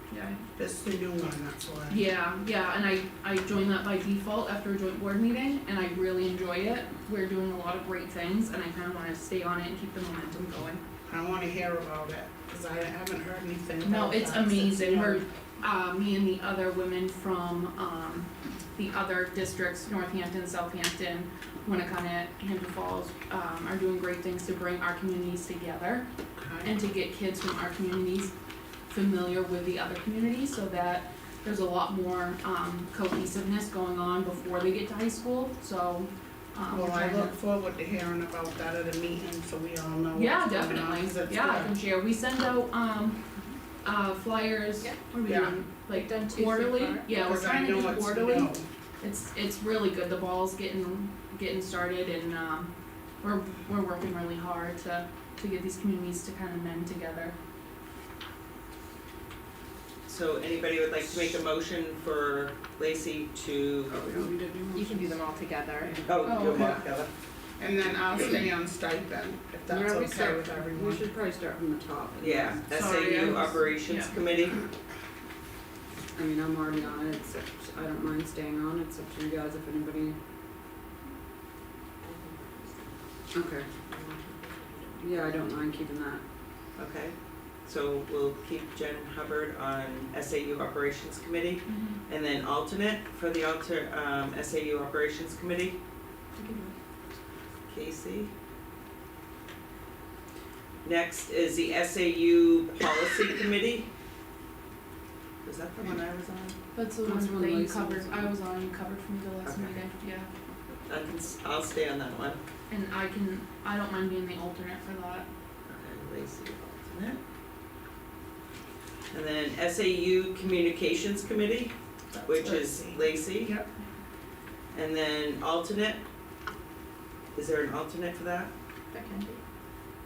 Yeah. This is the new one, that's the one. Yeah, yeah, and I, I joined that by default after a joint board meeting, and I really enjoy it. We're doing a lot of great things, and I kinda wanna stay on it and keep the momentum going. I wanna hear about it, cause I haven't heard anything No, about it's that since amazing, then. we're, uh, me and the other women from, um, the other districts, Northampton, Southampton, Winnicott, Hampton Falls, um, are doing great things to bring our communities together Okay. and to get kids from our communities familiar with the other communities so that there's a lot more, um, cohesiveness going on before they get to high school, so, um, we're Well, I trying to- look forward to hearing about that at a meeting, so we all know Yeah, what's going on, 'cause definitely, it's yeah, I good. can share, we send out, um, uh, flyers, Yeah. what are we Yeah. doing? like Done two so quarterly, far? yeah, we're Because I trying to know do it's- quarterly, no. it's, it's really good, the ball's getting, getting started and, um, we're, we're working really hard to, to get these communities to kind of mend together. So anybody would like to make a motion for Lacey to, You can do them all together. oh, you're okay. Mark, Ella. And then I'll stay on stipend, if that's okay with everyone. probably start from the top. Yeah, Sorry, I SAU was- operations yeah. committee. I mean, I'm already on it, except, I don't mind staying on, it's up to you guys if anybody. Okay. Yeah, I don't mind keeping that. Okay, so we'll keep Jen Hubbard on SAU Operations Committee, Mm-hmm. and then alternate for the alter, um, SAU Operations Committee, Casey. Next is the SAU Policy Committee. Was that the one I was on? That's the That's one one that you Lacey covered, was on. I was on, you covered from the last Okay. meeting, yeah, I can, s- I'll stay on that one. and I can, I don't mind being the alternate for that. Okay, Lacey, alternate. And then SAU Communications Committee, That's which what is I see. Lacey. Yep. And then alternate, is there an alternate for that? That can be.